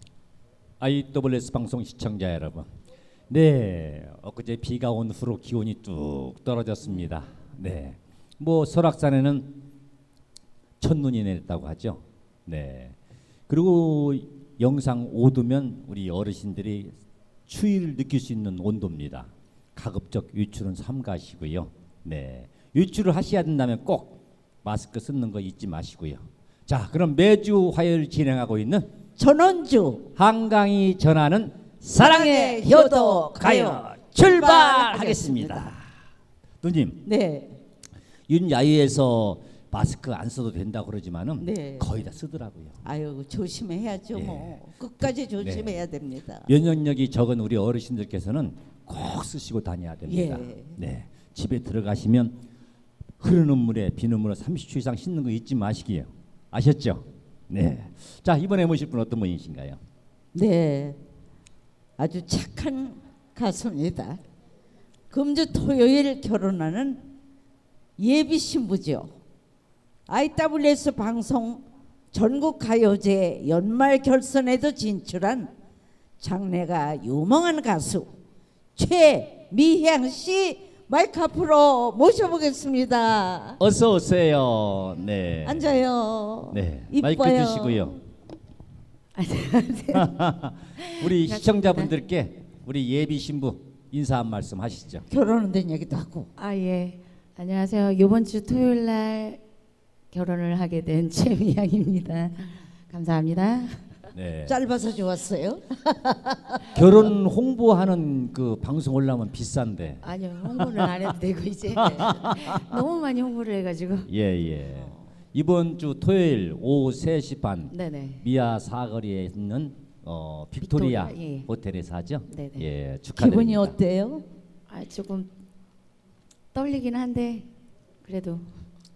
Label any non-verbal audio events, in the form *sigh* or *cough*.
IWS 방송 시청자 여러분. 네, 엊그제 비가 온 후로 기온이 뚝 떨어졌습니다. 네, 뭐 설악산에는 첫눈이 내렸다고 하죠. 네, 그리고 영상 5도면 우리 어르신들이 추위를 느낄 수 있는 온도입니다. 가급적 외출은 삼가시고요. 네, 외출을 하셔야 된다면 꼭 마스크 쓰는 거 잊지 마시고요. 자, 그럼 매주 화요일 진행하고 있는 전원주 한강이 전하는 사랑의 효도 가요 출발하겠습니다. 누님, 네 윤야유에서 마스크 안 써도 된다고 그러지만은 네. 거의 다 쓰더라고요. 아유 조심해야죠 예. 뭐 끝까지 조심해야 됩니다. 면역력이 적은 우리 어르신들께서는 꼭 쓰시고 다녀야 됩니다. 예. 네. 집에 들어가시면 흐르는 물에 비눗물에 30초 이상 씻는 거 잊지 마시기요. 아셨죠? 네. 자, 이번에 모실 분 어떤 분이신가요? 네 아주 착한 가수입니다. 금주 토요일 결혼하는 예비 신부죠. IWS 방송 전국 가요제 연말 결선에도 진출한 장래가 유명한 가수 최미향 씨 마이크 앞으로 모셔보겠습니다. 어서 오세요. 네. 앉아요. 네. 이뻐요. 마이크 주시고요. *laughs* 우리 시청자분들께 우리 예비 신부 인사 한 말씀 하시죠. 결혼은 된 얘기도 하고. 아 예. 안녕하세요. 이번 주 토요일 날 결혼을 하게 된 *laughs* 최미양입니다. 감사합니다. 네. 짧아서 좋았어요. *laughs* 결혼 홍보하는 그 방송 올라면 비싼데. 아니요 홍보는 안 해도 되고 이제 *laughs* 너무 많이 홍보를 해가지고. 예, 예. 이번 주 토요일 오후 3시 반 네네. 미아 사거리에 있는 어, 빅토리아, 빅토리아, 예. 호텔에서 하죠. 네네. 예, 축하드립니다. 기분이 어때요? 아 조금 떨리긴 한데 그래도